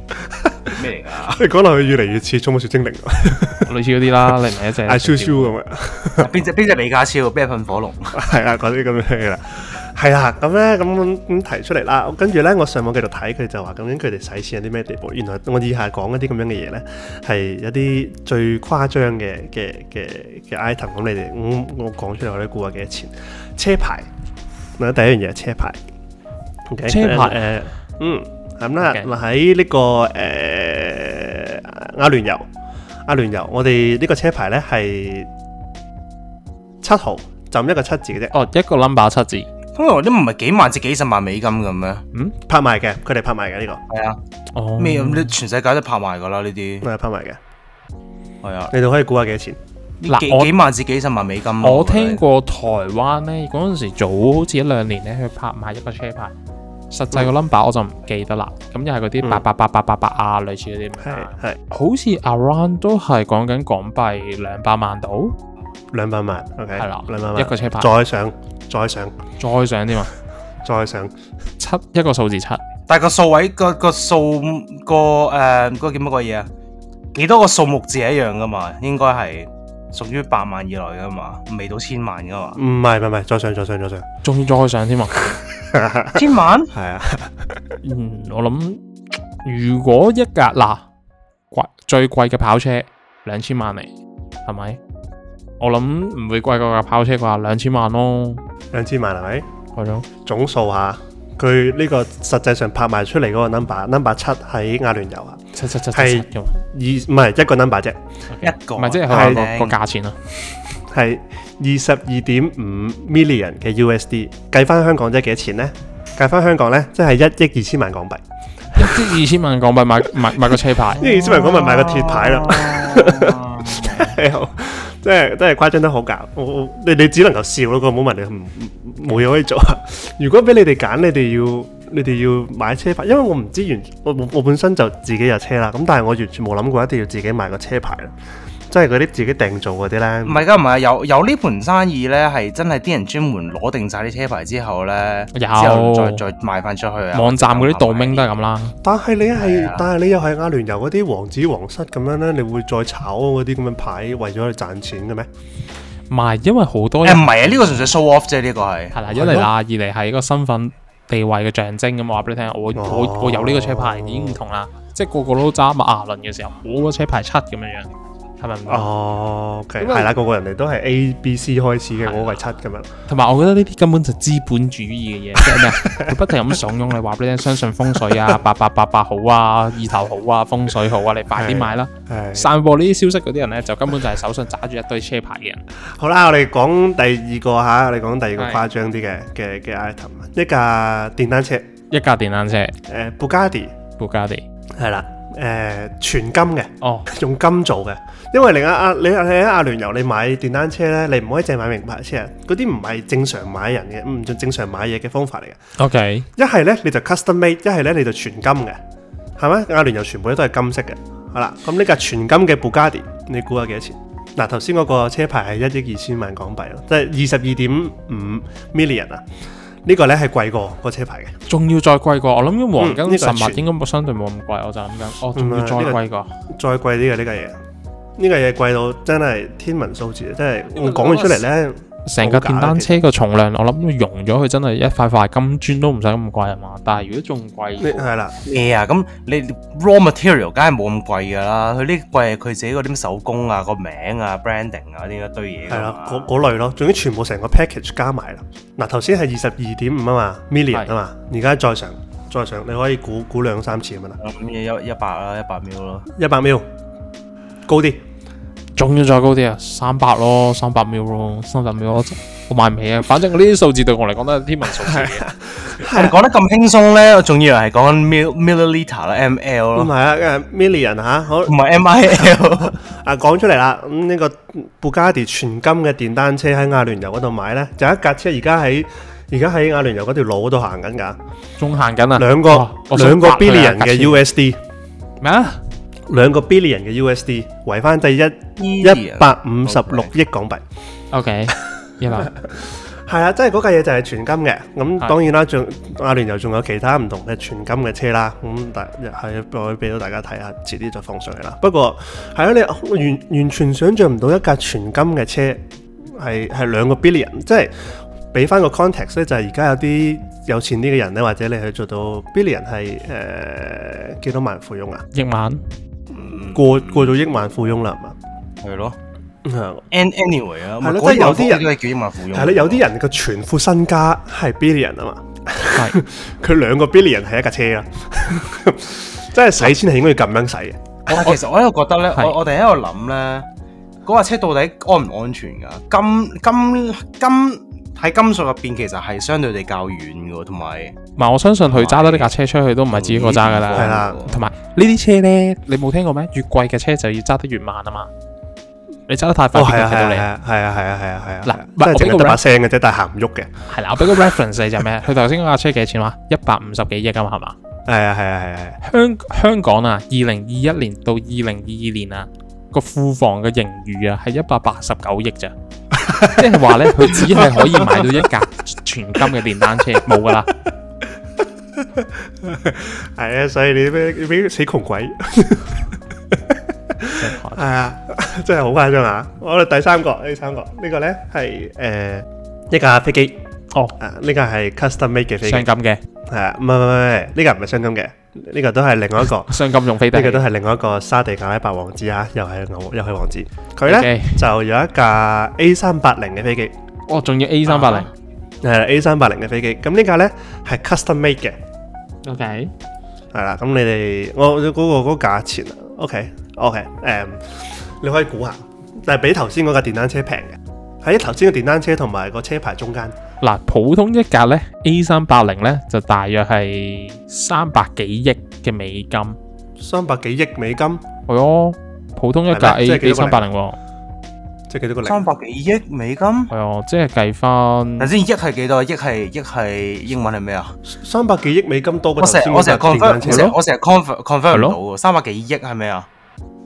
咩嚟㗎？你講落去越嚟越似寵物小精靈，似嗰啲啦，你唔啊係一隻阿超超咁啊樣。邊只邊只李家超？邊只噴火龍？ 係啦，嗰啲咁樣嘅啦，係啦，咁咧咁咁提出嚟啦，跟住咧我上網繼續睇，佢就話究竟佢哋使啊錢有啲咩地步？原來我以下講一啲咁樣嘅嘢咧，係有啲最誇張嘅嘅嘅嘅 item，咁你哋我我講出嚟，我哋估下幾多錢？車牌，嗱第一樣嘢係車牌，OK，車牌誒、嗯，咁啦， OK 喺呢個誒、阿聯酋，阿聯酋，我哋呢個車牌咧係七號，就咁一個七字嘅啫。哦，一個 number 七字，通常都唔係幾萬至幾十萬美金咁咩？拍賣嘅，佢哋拍賣嘅呢係啊，哦，咩嗯咁？你全世界都拍賣㗎啦呢啲個，。我哋拍賣嘅，係啊，你哋可以估下幾多錢？嗱幾我幾萬至幾十萬美金啊咯。我聽過過台灣咧嗰陣時早好似一兩年咧，去拍賣一個車牌，實際個 number 我就唔記得啦。咁又係嗰啲嗯八八八八八八啊，類似嗰啲咁樣係啊。係好似 around 都係講緊港幣兩百萬到，兩百萬，OK，係啦兩百萬一個車牌，再上，再上，再上添啊，再上，。七一個數字七，但係個數位個個數個誒嗰個叫乜鬼嘢啊？幾多個數目字係一樣噶嘛？應該係屬於百萬以內噶嘛，未到千萬噶嘛唔係唔係唔係，再上再上再上，仲要再上添啊！千 萬係啊，嗯，我諗如果一架嗱貴最貴嘅跑車兩千萬嚟，係咪？我諗唔會貴過架跑車啩，兩千萬咯，兩千萬係咪？係咯。總數下，佢呢個實際上拍賣出嚟嗰個 number，number 七喺亞聯酋啊，七七七七係七咁，二唔係一個 number 啫，一個唔啊係即係佢話係個個價錢啊咯。係二十二點五 million 嘅 USD，計翻香港即係幾多錢呢？計翻香港呢，即係一億二千萬港幣，一億二千萬港幣買買買個車牌，一億二千萬港幣買個哦鐵牌啦。啦。即 係真係誇張得好搞，我我你你只能夠笑咯，個 moment 你唔唔冇嘢可以做啊！如果俾你哋揀，你哋要你哋要買車牌，因為我唔知原我我我本身就自己有車啦，咁但係我完全冇諗過一定要自己買個車牌啦，即係嗰啲自己訂做嗰啲咧， 唔係㗎，唔係啊有有呢盤生意咧，係真係啲人專門攞定晒啲車牌之後咧，有之後再再賣翻出去啊。網站嗰啲盜名都係咁啦。但係你係係啊但係你又係阿聯酋嗰啲王子皇室咁樣咧，你會再炒嗰啲咁樣牌為咗去賺錢嘅咩？唔係，因為好多誒人唔係啊，呢個純粹 show off 啫，呢個係。係啦，一嚟啦，二嚟係一個身份地位嘅象徵咁話俾你聽，我哦我我有呢個車牌已經唔同啦，即係個個都揸馬牙輪嘅時候，我個車牌七咁樣樣，係咪唔同？哦，OK，因為係啦，個個人哋都係 A、B、C 開始係嘅，啊我係七咁樣。同埋我覺得呢啲根本就資本主義嘅嘢，即係 咩啊？佢不停咁慫恿你話俾你聽，相信風水啊，八八八八好啊，意頭好啊，風水好啊，你快啲買啦！係散播呢啲消息嗰啲人咧，就根本就係手上揸住一堆車牌嘅人。好啦，我哋講第二個吓，我哋講第二個係誇張啲嘅嘅嘅 item，一架電單車，誒、一架電單車，呃，布加迪布加迪，係啦，誒、全金嘅， 哦，用金做嘅，因為你阿阿你你喺阿聯酋你買電單車咧，你唔可以淨係買名牌車，啊嗰啲唔係正常買人嘅，唔正常買嘢嘅方法嚟嘅， OK，一係咧你就 custom made，一係咧你就全金嘅，係咪？阿聯酋全部都係金色嘅，好啦，咁呢架全金嘅布加迪，你估下幾多錢？嗱，頭先嗰個車牌係一億二千萬港幣咯，即係二十二點五 million 啊！呢個咧係貴過個車牌嘅，仲要再貴過，我諗緊黃金嗯呢個實係全物應該冇相對冇咁貴，我就諗緊，哦，仲要再嗯呢個貴過。再貴啲嘅呢個嘢，呢個嘢貴到真係天文數字，真係我講咗出嚟咧，成架電單車個重量，我諗溶咗佢真係一塊塊金磚都唔使咁貴啊嘛。但係如果仲你貴，係啦，咩啊？咁你 raw material 梗係冇咁貴噶啦，佢呢貴係佢自己嗰啲手工啊、個名啊、branding 啊呢一堆嘢係㗎啦嘛。，嗰嗰類咯，總之全部成個 package 加埋啦。嗱，頭先係二十二點五啊嘛，million 啊嘛，而家再上再上，你可以估估兩三次咁樣啦。咁嘢一一百啦，一百秒咯。一百 mil 高啲，仲要再高啲啊，三百咯，三百秒咯，三百秒我我買唔起啊。反正呢啲數字對我嚟講都係天文數字 嘅。我哋講得咁輕鬆咧，我仲以為係講緊 mil milliliter 啦，ml 哦唔係咯，啊，誒 million 嚇，好唔係 mil。啊講出嚟啦。咁、呢個布加迪全金嘅電單車喺亞聯酋嗰度買咧，就有一架車而家喺而家喺亞聯酋嗰條路嗰度行緊㗎，仲行緊啊！兩個哇我想兩個刮佢啊 billion 隔嘅次 USD，咩啊？兩個 billion 嘅 USD，圍翻第一啊一 Billion，百五十六億港幣。 OK，一 樓係啊，即係嗰架嘢就係全金嘅，咁係當然啦，仲阿聯酋仲有其他唔同嘅全金嘅車啦，咁大係我俾到大家睇下，遲啲再放上嚟啦。不過係啊，你完完全想像唔到一架全金嘅車係係兩個 billion，即係俾翻個 context 咧，就係而家有啲有錢啲嘅人咧，或者你去做到 billion 係誒、呃、幾多萬富翁啊？億萬過過咗億萬富翁啦，係嘛係咯嗯？ ，and anyway 啊，係咯嗰即係有啲人都係幾億萬富翁，係啦，有啲人嘅全副身家係 billion 啊嘛。係 佢兩個 billion 係一架車啦， 真係使錢係應該要咁樣使嘅。但其實我喺度覺得咧，係我我哋喺度諗咧，嗰架車到底安唔安全㗎？金金金喺金屬入邊其實係相對地較軟嘅，同埋唔係我相信佢揸得呢架車出去都唔係自己一個揸噶係啦。啦同埋呢啲車呢，你冇聽過咩？越貴嘅車就要揸得越慢啊嘛。你揸得太快，哦，邊個係睇啊，係到啊，你係啊？啊，係啊，係啊，係啊，係啊，嗱真我係淨係呢個得把聲嘅啫，但係行唔喐嘅。係啦，我俾個 reference 你就係咩？佢頭先嗰架車幾錢話？一百五十幾億啊嘛，係嘛？係啊，係啊，係啊，係啊香香港啊，二零二一年到二零二二年啊，個庫房嘅盈餘啊係一百八十九億 咋，即係話呢，佢只係可以買到一架全金嘅電單車，冇噶啦。係啊，所以你俾你俾死窮鬼，真係係啊，真係好誇張啊！我哋第三個，第三個呢個咧係誒一架飛機，哦，啊呢架係 custom made 嘅飛機傷，金嘅，係啊，唔係唔係唔係，呢架唔係鑲金嘅，呢個都係另外一個。傷金用飛呢得個都起。係另外一個沙地阿拉伯王子啊，又係牛，又係王子。佢呢 OK 就有一架 A 三八零嘅飛機，哦，仲要 A 三八零。係啦 A 三八零嘅飛機。咁呢架呢係 custom made 嘅， OK，係啦。咁你哋我嗰、個嗰個價錢啊，OK OK，誒、你可以估下，但係比頭先嗰架電單車平嘅，喺頭先嘅電單車同埋個車牌中間。嗱，普通一架呢 A 三八零呢，就大約係三百幾億嘅美金，係三百幾億美金，哦。普通一架係 A 咩即 A 係幾多三個八零喎，即係幾多個零？三百幾億美金。係啊，即係計頭翻先億係幾多？億係億係英文係咩啊？三百幾億美金多過我頭成先日我成日嗰架電 confirm，單我成車日。我成日 confirm 係 confirm 唔咯到喎，三百幾億係咩啊？